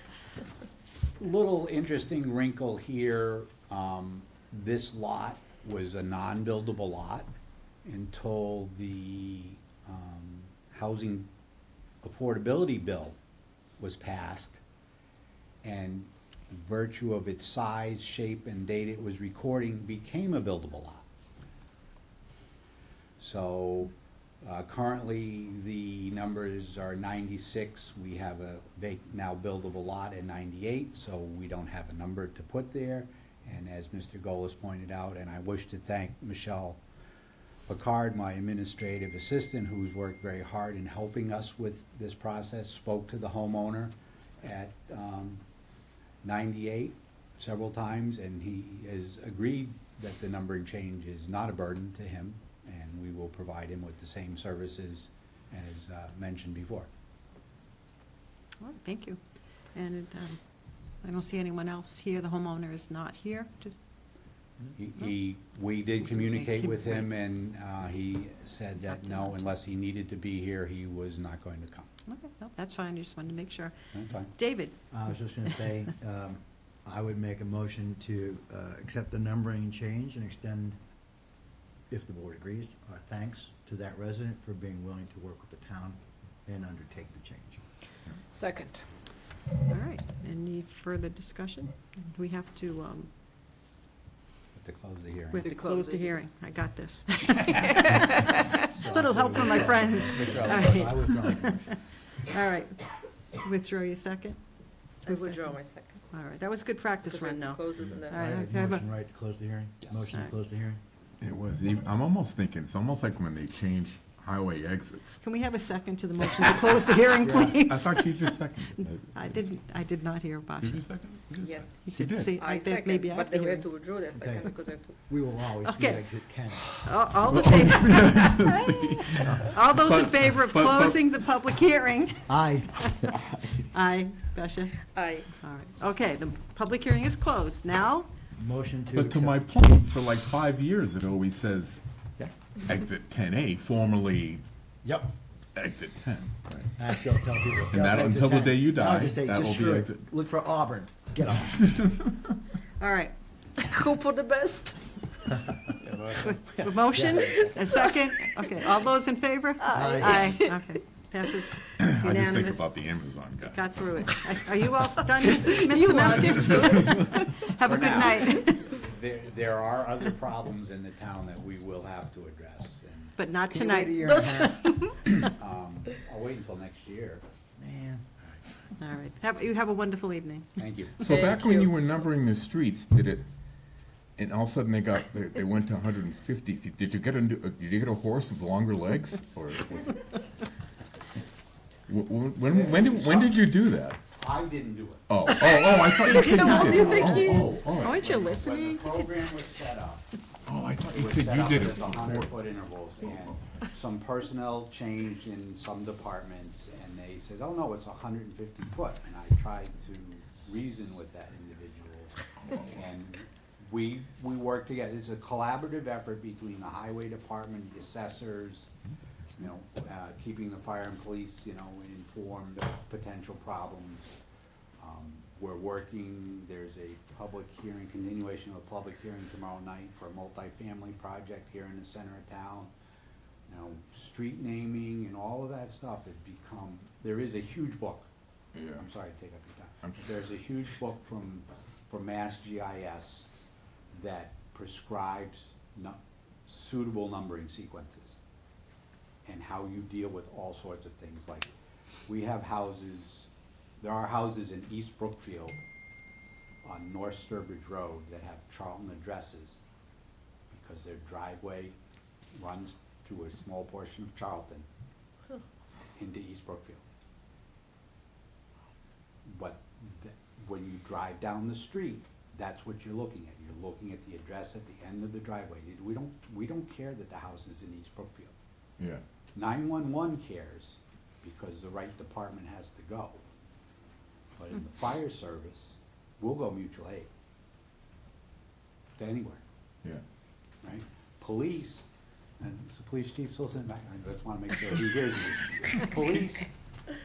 Little interesting wrinkle here, um, this lot was a non-buildable lot until the, um, housing affordability bill was passed. And virtue of its size, shape, and date it was recording became a buildable lot. So uh, currently, the numbers are 96. We have a vac- now buildable lot at 98, so we don't have a number to put there. And as Mr. Golis pointed out, and I wish to thank Michelle Picard, my administrative assistant, who's worked very hard in helping us with this process, spoke to the homeowner at um, 98 several times, and he has agreed that the numbering change is not a burden to him, and we will provide him with the same services as uh, mentioned before. Well, Thank you. And um, I don't see anyone else here. The homeowner is not here. Do- He- He, we did communicate with him, and uh, he said that no, unless he needed to be here, he was not going to come. okay, no, That's fine, I just wanted to make sure. That's fine. David, I was just gonna say, um, I would make a motion to, uh, accept the numbering change and extend, if the board agrees, our thanks to that resident for being willing to work with the town and undertake the change. Second. all right, any further discussion? We have to, um, Have To close the we hearing. have to To close close the it. hearing. I got this. Little help from my friends. Withdraw the All motion. I right, withdraw my motion. all right. Withdraw your second? I withdraw my second. All right, that was good practice run, though. Closes and All Right, right, then. okay, but- Motion right to close the hearing? Yes. Motion to Alright. close the hearing? It was, even- I'm almost thinking, it's almost like when they change highway exits. Can we have a second to the motion to close the hearing, I please? thought you just seconded it. I didn't, I did not hear Did you Basha. second? it? You just Yes. seconded He it. She did. See, I I think maybe second, but after then we have hearing. to withdraw that second Okay. because I have to. We will always be Okay. exit ten. All all the fa- all those in But- favor of but- but- closing the public hearing? Aye. Aye, Basha? I, All right, okay, the public hearing is closed. Now, Motion to But to accept. my point, for like five years, it always says exit ten A, formerly Yep. exit ten. right? I still tell people. And that- "Yep, exit until the 10." day you Now I die, just say, that just will be screw it. exit. Look for Auburn. Get off. all right, hope for the best. a motion, a second, okay, all those in favor? Aye. Aye, okay, passes I just think unanimous. about the Amazon guy. Got through it. Are you all done, Mr. Meskis? Have a For good now. night, There, there are other problems in the town that we will have to address, and um, but not Can you wait tonight. a year and a half? I'll wait until next year. Man. All right, Have- you have a wonderful evening. Thank you. So back Thank when you. you were numbering the streets, did it, and all of a sudden they got, they, they went to hundred and fifty feet, did you get a, new- uh, did you get a horse with longer legs, or? was it- Wh- wh- When, when, did- when did you do that? I didn't do it. Oh, oh, oh, I thought you said How you do you did. think he Oh, oh, oh, Aren't you When listening? the program was set up, oh, I thought it you was said set you up did it with a before. hundred foot intervals, and some personnel changed in some departments, and they said, oh, no, it's hundred and fifty foot, and I tried to reason with that individual. And we, we worked together, it's a collaborative effort between the highway department, the assessors, you know, uh, keeping the fire and police, you know, informed of potential problems. Um, We're working, there's a public hearing, continuation of a public hearing tomorrow night for a multifamily project here in the center of town. You know, street naming and all of that stuff has become, there is a huge book. Yeah. I'm sorry to take up your time. Okay. There's a huge book from, from Mass GIS that prescribes nu- suitable numbering sequences and how you deal with all sorts of things, like, we have houses, there are houses in East Brookfield on North Sturbridge Road that have Charlton addresses, because their driveway runs through a small portion of Charlton into East Brookfield. But th- when you drive down the street, that's what you're looking at, you're looking at the address at the end of the driveway, we don't, we don't care that the house is in East Brookfield. Yeah, 911 cares because the right department has to go. But in the fire service, we'll go mutual aid to anywhere, yeah. right? Police, and is the police chief still sitting back? I just want to make sure he hears you. Police,